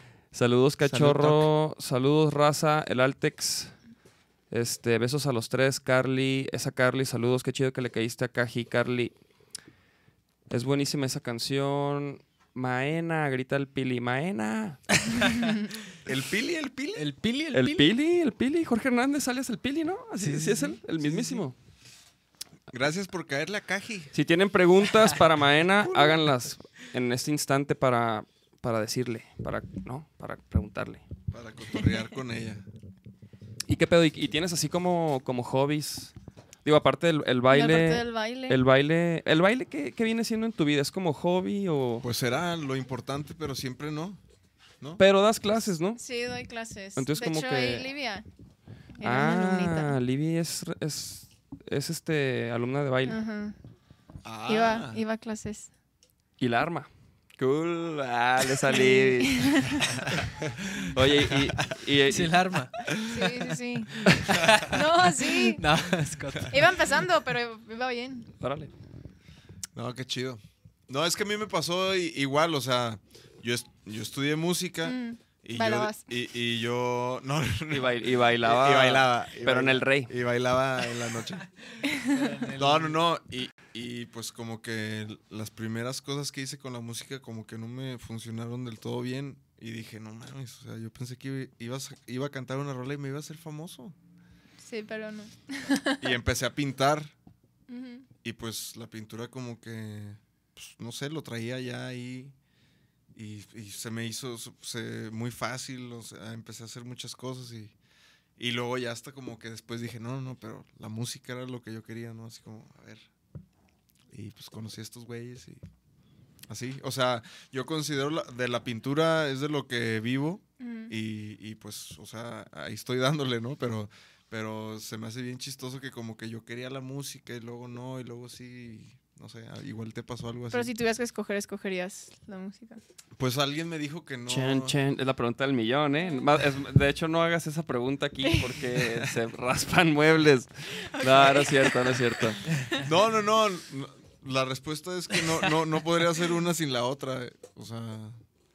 Saludos, cachorro. Saludos, raza. El Altex. Este, besos a los tres. Carly, esa Carly, saludos. Qué chido que le caíste a Caji, Carly. Es buenísima esa canción. Maena, grita el Pili. Maena. ¿El Pili, el Pili? El Pili, el, El Pili. Pili, el Pili. Jorge Hernández, alias el Pili, ¿no? Así sí, es él, el mismísimo. Gracias por caerle a Caji. Si tienen preguntas para Maena, háganlas en este instante para, para decirle, para, ¿no? Para preguntarle. Para cotorrear con ella. ¿Y qué pedo? ¿Y, y tienes así como, como hobbies? Digo, aparte del el baile. Aparte del baile. El baile, ¿el baile qué, qué viene siendo en tu vida? ¿Es como hobby o...? Pues será lo importante, pero siempre no. ¿No? Pero das clases, ¿no? Sí, doy clases. Entonces, de como hecho, que- ahí Livia era una ah, alumnita. Libby es, es, es, este, alumna de baile. Ajá. Ah, Iba, iba a clases. Y la arma. Cool, ah, le salí. Oye, y... y- y- Es el arma. Sí, sí, sí. no, sí. No, Scott. Iba empezando, pero iba bien. órale. No, qué chido. No, es que a mí me pasó i- igual, o sea, yo, est- yo estudié música Mm. y, yo, bailabas. y, y yo... No, Y, bail- y bailaba. Y bailaba. y Pero en baila- el rey. Y bailaba en la noche. no, no, no. Y, y, pues como que las primeras cosas que hice con la música como que no me funcionaron del todo bien. Y dije, no mames, o sea, yo pensé que iba a, sa- iba a cantar una rola y me iba a hacer famoso. Sí, pero no. Y empecé a pintar. Ujú. Y pues la pintura como que, pues, no sé, lo traía ya ahí. Y, y se me hizo se- se- muy fácil, o sea, empecé a hacer muchas cosas y, y luego ya hasta como que después dije, no, no, pero la música era lo que yo quería, ¿no? Así como, a ver. Y pues conocí a estos güeyes y Así, o sea, yo considero la- de la pintura es de lo que vivo Ujú. y, y, pues, o sea, ahí estoy dándole, ¿no? Pero, pero se me hace bien chistoso que como que yo quería la música y luego no, y luego sí, no sé, ah, igual te pasó algo así. Pero si tuvieras que escoger, escogerías la música. Pues alguien me dijo que no. Chan, chan, es la pregunta del millón, ¿eh? Más- es- de hecho, no hagas esa pregunta aquí porque se raspan muebles. No, no es cierto, no es cierto. No, no, no. no, La respuesta es que no, no, no podría hacer una sin la otra. eh, O sea,